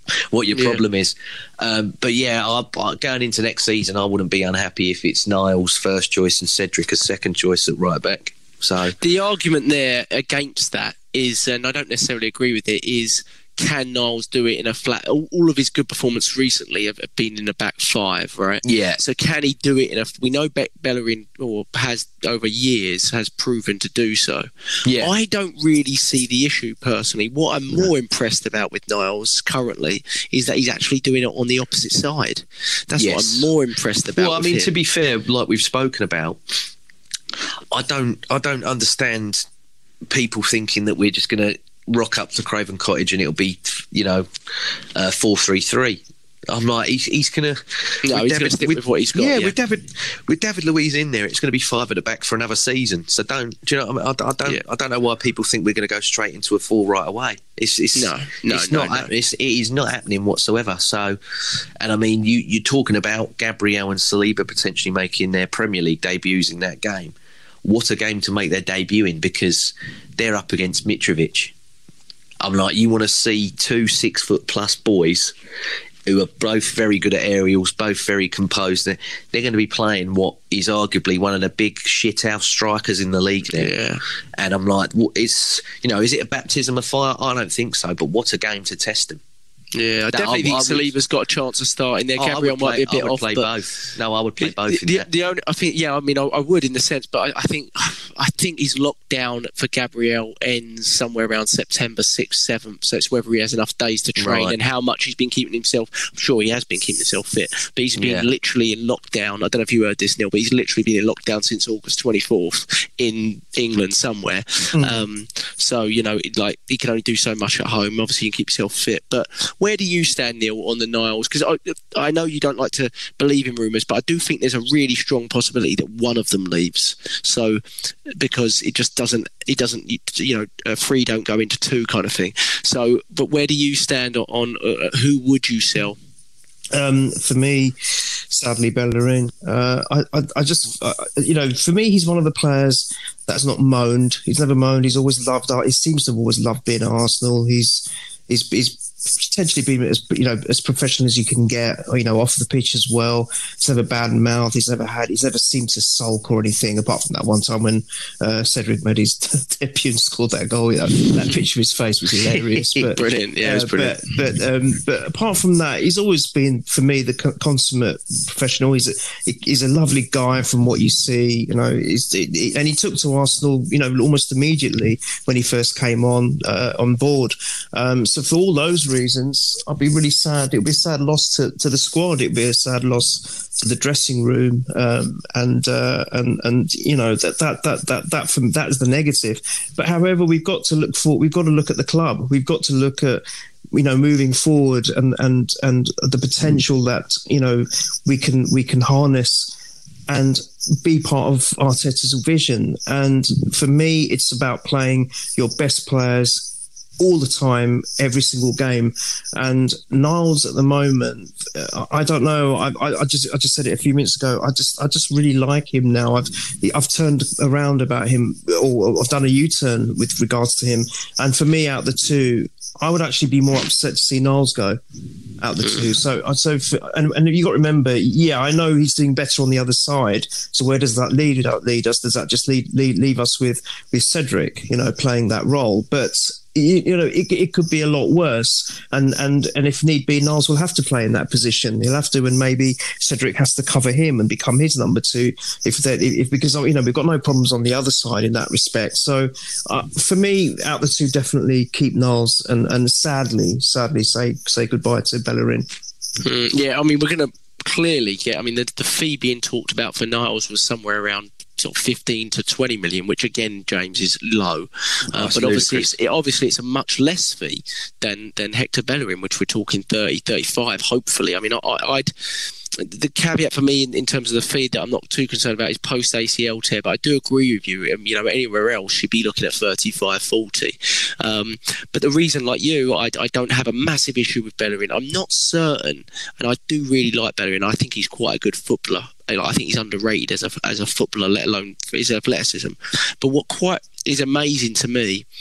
what your Yeah. problem is. Um, but yeah, I, I, going into next season, I wouldn't be unhappy if it's Niles first choice and Cedric as second choice at right back. So The argument there against that is, and I don't necessarily agree with it, is can Niles do it in a flat? All, all of his good performances recently have, have been in a back five, right? yeah, So can he do it in a? We know Be- Bellerin or has over years has proven to do so. yeah, I don't really see the issue personally. What I'm more impressed about with Niles currently is that he's actually doing it on the opposite side. That's what I'm more impressed about. Well, I mean, him. to be fair, like we've spoken about, I don't, I don't understand people thinking that we're just going to rock up to Craven Cottage and it'll be, you know, uh, four three three. I'm like, he's, he's gonna. No, he's gonna stick with what he's got, Yeah, yeah. with David, with David Luiz in there, it's going to be five at the back for another season. So don't, do you know? What I, mean? I, I don't, Yeah. I don't know why people think we're going to go straight into a four right away. It's, it's No, no, it's no, not. no. It's, it is not happening whatsoever. So, and I mean, you you're talking about Gabriel and Saliba potentially making their Premier League debuts in that game. What a game to make their debut in because they're up against Mitrovic. I'm like, you want to see two six foot plus boys who are both very good at aerials, both very composed. They're, they're going to be playing what is arguably one of the big shithouse strikers in the league there. Yeah. And I'm like, well, it's you know, is it a baptism of fire? I don't think so. But what a game to test them. Yeah, I definitely I- think I would- Saliba's got a chance of starting there. Oh, Gabriel might be a bit I would off, play but both. No, I would play both in the, the only, I think, yeah, I mean, I, I would in the sense, but I, I think, I think his lockdown for Gabriel ends somewhere around September sixth, seventh. So it's whether he has enough days to train Right. and how much he's been keeping himself. I'm sure he has been keeping himself fit, but he's been Yeah. literally in lockdown. I don't know if you heard this, Neil, but he's literally been in lockdown since August 24th in England somewhere. Um, so you know, like he can only do so much at home. Obviously, he can keep yourself fit. But where do you stand, Neil, on the Niles? Because I, I know you don't like to believe in rumours, but I do think there's a really strong possibility that one of them leaves. So because it just doesn't, it doesn't, you know, uh, three don't go into two kind of thing. So, but where do you stand on, on uh, who would you sell? Um, for me, sadly, Bellerin. Uh, I, I, I just, uh, you know, for me, he's one of the players that's not moaned. He's never moaned. He's always loved. He seems to have always loved being Arsenal. He's, he's, he's potentially been as you know as professional as you can get. You know, off the pitch as well. He's never bad mouth. He's never had. He's never seemed to sulk or anything. Apart from that one time when uh, Cedric made his debut and scored that goal. That, that picture of his face was hilarious. But, Brilliant. Yeah, it was uh, brilliant. But but, um, but apart from that, he's always been for me the co- consummate professional. He's a, he's a lovely guy from what you see. You know, and he took to Arsenal. You know, almost immediately when he first came on uh, on board. Um, so for all those reasons, I'd be really sad. It would be a sad loss to, to the squad. It would be a sad loss to the dressing room. Um, and uh, and and you know that that that that that from that is the negative. But however, we've got to look for. We've got to look at the club. We've got to look at you know moving forward and and and the potential that you know we can we can harness and be part of Arteta's vision. And for me, it's about playing your best players all the time, every single game. And Niles at the moment, uh, I don't know. I, I, just I just said it a few minutes ago. I just I just really like him now. I've I've turned around about him, or I've done a U turn with regards to him. And for me, out the two, I would actually be more upset to see Niles go out the two. So, so for, and, and you got to remember, yeah, I know he's doing better on the other side. So where does that lead? Lead us? Does that just lead, lead leave us with with Cedric, you know, playing that role? But you, you know, it, it could be a lot worse. And and and if need be, Niles will have to play in that position. He'll have to, and maybe Cedric has to cover him and become his number two. If that, if because you know we've got no problems on the other side in that respect. So uh, for me, out the two, definitely keep Niles and and sadly, sadly say say goodbye to Bellerin. Mm, yeah, I mean, we're going to clearly get. I mean, the, the fee being talked about for Niles was somewhere around sort of 15 to 20 million, which again, James, is low. Uh, but obviously, it's, it, obviously, it's a much less fee than than Hector Bellerin, which we're talking 30, 35, hopefully. I mean, I, I- I'd. The caveat for me in, in terms of the feed that I'm not too concerned about is post ACL tear, but I do agree with you. Um, you know, anywhere else, you'd be looking at 35, 40. Um, but the reason, like you, I, I don't have a massive issue with Bellerin. I'm not certain, and I do really like Bellerin. I think he's quite a good footballer. I I think he's underrated as a as a footballer, let alone his athleticism. But what quite is amazing to me